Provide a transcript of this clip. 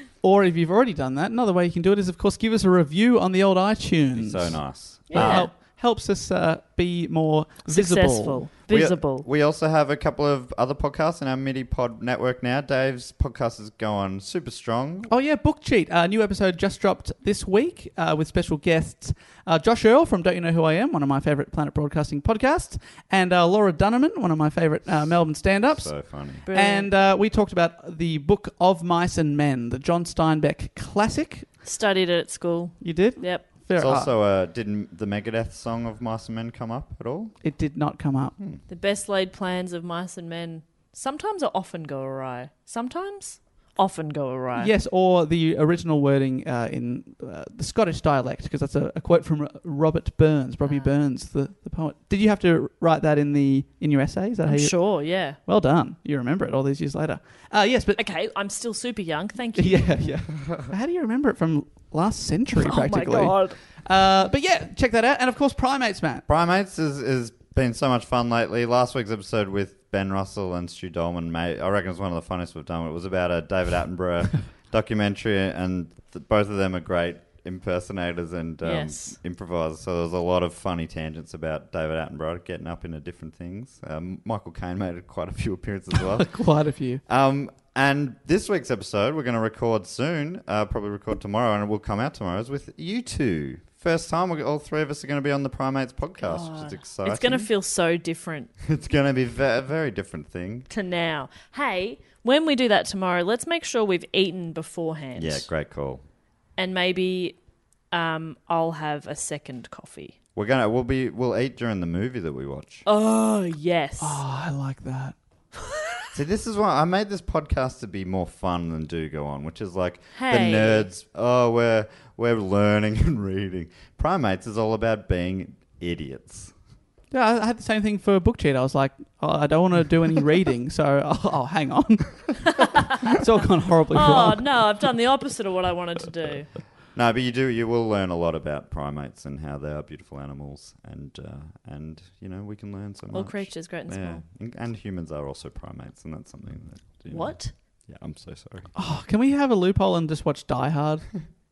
Or if you've already done that, another way you can do it is, of course, give us a review on the old iTunes. so nice. Uh, That help- helps us uh, be more visible. We- We, also have a couple of other podcasts in our MIDI pod network now. Dave's podcast is going super strong. Oh yeah, Book Cheat. A new episode just dropped this week uh, with special guests uh, Josh Earl from Don't You Know Who I Am, one of my favorite Planet Broadcasting podcasts, and uh, Laura Dunneman, one of my favorite uh, Melbourne stand-ups. So funny. Brilliant. And uh, we talked about the book of Mice and Men, the John Steinbeck classic. Studied it at school. You did? Yep. Fair it's enough. also uh, didn't the Megadeth song of Mice and Men come up at all? Hmm. It did not come up. The best laid plans of mice and men sometimes or often go awry. Sometimes often go awry. Yes, or the original wording uh, in uh, the Scottish dialect, because that's a, a quote from R- Robert Burns, Robbie Burns, the, the poet. Did you have to write that in the in your essay? Is that how I'm you? sure, yeah. Well done. You remember it all these years later. Uh, yes, but Okay, I'm still super young. Thank you. yeah, yeah. how do you remember it from last century? Oh my Practically. God. Uh, but yeah, check that out. And of course, primates, Matt. Primates has is, is been so much fun lately. Last week's episode with Ben Russell and Stu Dolman, mate, I reckon it's one of the funniest we've done. It was about a David Attenborough documentary, and th- both of them are great impersonators and um, Yes. improvisers. So there was a lot of funny tangents about David Attenborough getting up into different things. Um, Michael Caine made quite a few appearances as well. Quite a few. Um, and this week's episode, we're going to record soon, uh, probably record tomorrow, and it will come out tomorrow, is with you two. First time, we're, all three of us are going to be on the Primates podcast, which is exciting. Oh, It's going to feel so different It's going to be ve- a very different thing. to now. Hey, when we do that tomorrow, let's make sure we've eaten beforehand. Yeah, great call. And maybe um, I'll have a second coffee. We're gonna we'll be we'll eat during the movie that we watch. Oh, yes. Oh, I like that. See, this is why I made this podcast to be more fun than do go on, which is like Hey. the nerds. Oh, we're we're learning and reading. Primates is all about being idiots. Yeah, I- I had the same thing for book cheat. I was like, oh, I don't want to do any reading, so I'll, I'll hang on. it's all gone horribly Oh, wrong. no, I've done the opposite of what I wanted to do. No, but you do. You will learn a lot about primates and how they are beautiful animals, and uh, and you know we can learn so much. All creatures, great and yeah. small. And, and humans are also primates, and that's something that. you know- What? Yeah, I'm so sorry. Oh, can we have a loophole and just watch Die Hard?